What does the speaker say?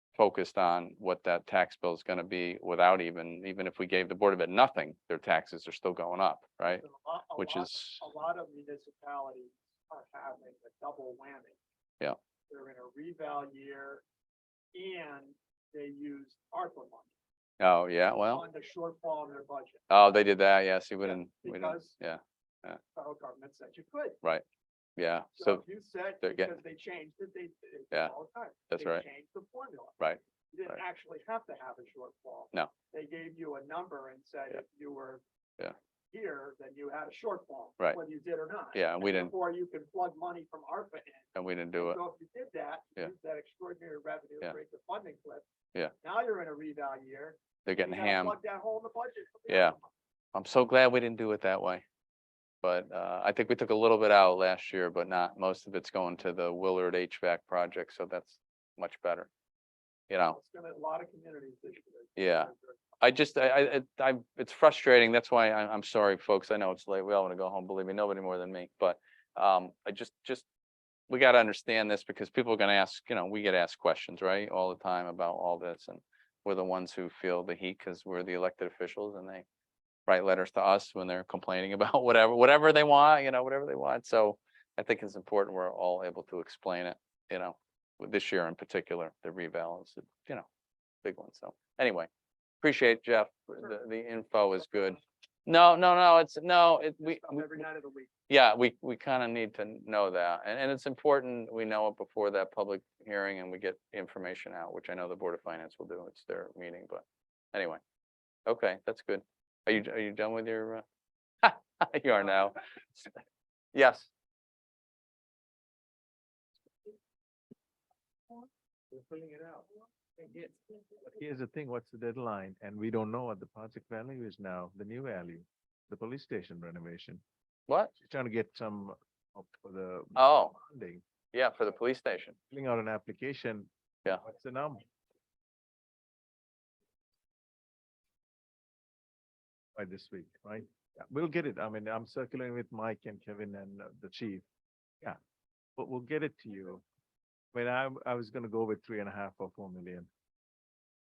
focused on what that tax bill is gonna be without even, even if we gave the Board of Ed nothing, their taxes are still going up, right? So a lot- a Which lot- is, A lot of municipalities are having a double whammy. Yeah. They're in a revale year and they used ARPA money oh, yeah, well, on the shortfall in their budget. oh, they did that, yeah, see, we Yeah, didn't, we didn't, Because yeah, yeah. federal government said you could. yeah, So so, if you said, they're getting- because they changed it, they. they do it Yeah, all the time. that's They right. Changed the formula. Right, You didn't right. actually have to have a shortfall. No. They gave you a number and said Yeah. if you were. Yeah. Here, then you had a shortfall. Right. Whether you did or not. yeah, and we didn't, Or you can plug money from ARPA in. and we didn't do it, So if you did that, Yeah. use that extraordinary revenue, Yeah. break the funding cliff. Yeah. Now you're in a reval year. they're you getting gotta hammed. Plug that hole in the budget. from the Yeah. other one. I'm so glad we didn't do it that way. But uh, I think we took a little bit out last year, but not, most of it's going to the Willard HVAC project, so that's much better. You know, It's gonna, a lot of communities this year. yeah, I just, I, I, it- I, it's frustrating, that's why I, I'm sorry, folks, I know it's late, we all want to go home, believe me, nobody more than me, but um, I just, just we got to understand this because people are going to ask, you know, we get asked questions, right, all the time about all this and we're the ones who feel the heat because we're the elected officials and they write letters to us when they're complaining about whatever, whatever they want, you know, whatever they want. So I think it's important we're all able to explain it, you know, with this year in particular, the rebalance, you know, big one. So anyway, appreciate Jeff. The, the info is good. No, no, no, it's, no, it, we, Just about we- Every night of the week. yeah, we, we kind of need to know that, and, and it's important, we know it before that public hearing and we get the information out, which I know the Board of Finance will do, it's their meeting, but anyway. Okay, that's good. Are you, are you done with your, uh, you are now. Yes, We're putting it out. Here's the thing, what's the deadline? And we don't know what the project value is now, the new value, the police station renovation. what? She's trying to get some of the Oh, funding, yeah, for the police station. filling out an application. Yeah. What's the number? By this week, right? Yeah, We'll get it. I mean, I'm circulating with Mike and Kevin and uh, the chief. Yeah, but we'll get it to you. But I, I was gonna go with three and a half or four million.